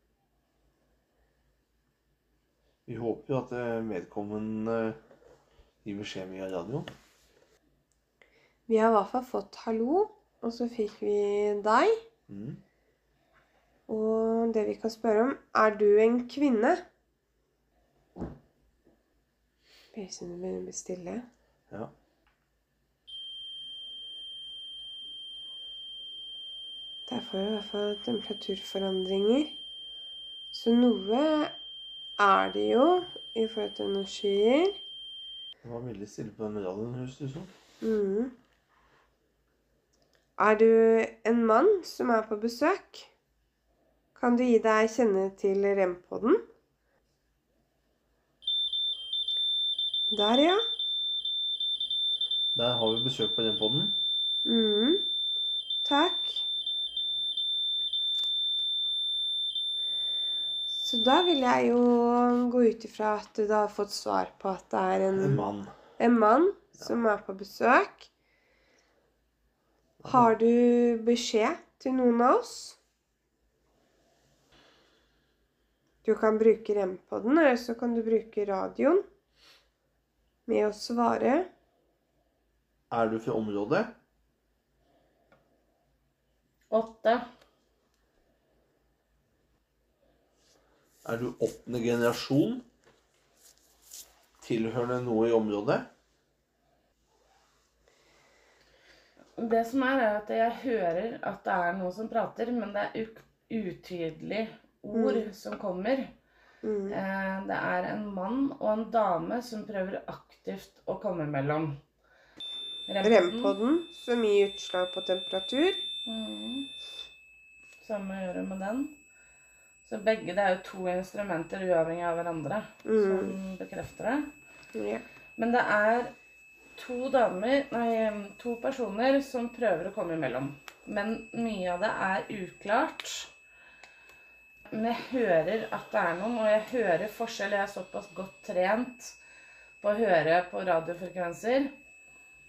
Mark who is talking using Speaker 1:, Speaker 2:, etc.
Speaker 1: Vi håper jo at eh, vedkommende gir beskjed via radioen.
Speaker 2: Vi har i hvert fall fått 'hallo', og så fikk vi 'deg'.
Speaker 1: Mm.
Speaker 2: Og det vi kan spørre om, er du en kvinne? Pysene begynner å bli stille.
Speaker 1: Ja.
Speaker 2: Der får vi i hvert fall temperaturforandringer. Så noe er det jo i forhold til noen skyer.
Speaker 1: Det var veldig stille på den radioen, høres det ut som.
Speaker 2: Mhm. Er du en mann som er på besøk? Kan du gi deg kjenne til rempodden? Der, ja.
Speaker 1: Der har vi besøk på den podden.
Speaker 2: Mhm. Takk. Så da vil jeg jo gå ut ifra at du da har fått svar på at det er en,
Speaker 1: En mann.
Speaker 2: en mann som er på besøk. Har du beskjed til noen av oss? Du kan bruke rempodden, eller så kan du bruke radioen med å svare.
Speaker 1: Er du fra området?
Speaker 3: Åtte.
Speaker 1: Er du åttende generasjon? Tilhørende noe i området?
Speaker 3: Det som er, er at jeg hører at det er noen som prater, men det er uk- utydelig ord som kommer.
Speaker 2: Mm.
Speaker 3: Eh, Det er en mann og en dame som prøver aktivt å komme mellom.
Speaker 2: Rempodden, som gir utslag på temperatur.
Speaker 3: Mhm. Samme gjør det med den. Så begge, det er jo to instrumenter uavhengig av hverandre som
Speaker 2: Mm.
Speaker 3: bekrefter det.
Speaker 2: Ja.
Speaker 3: Men det er to damer, nei, to personer som prøver å komme imellom. Men mye av det er uklart. Men jeg hører at det er noen, og jeg hører forskjell. Jeg er såpass godt trent på å høre på radiofrekvenser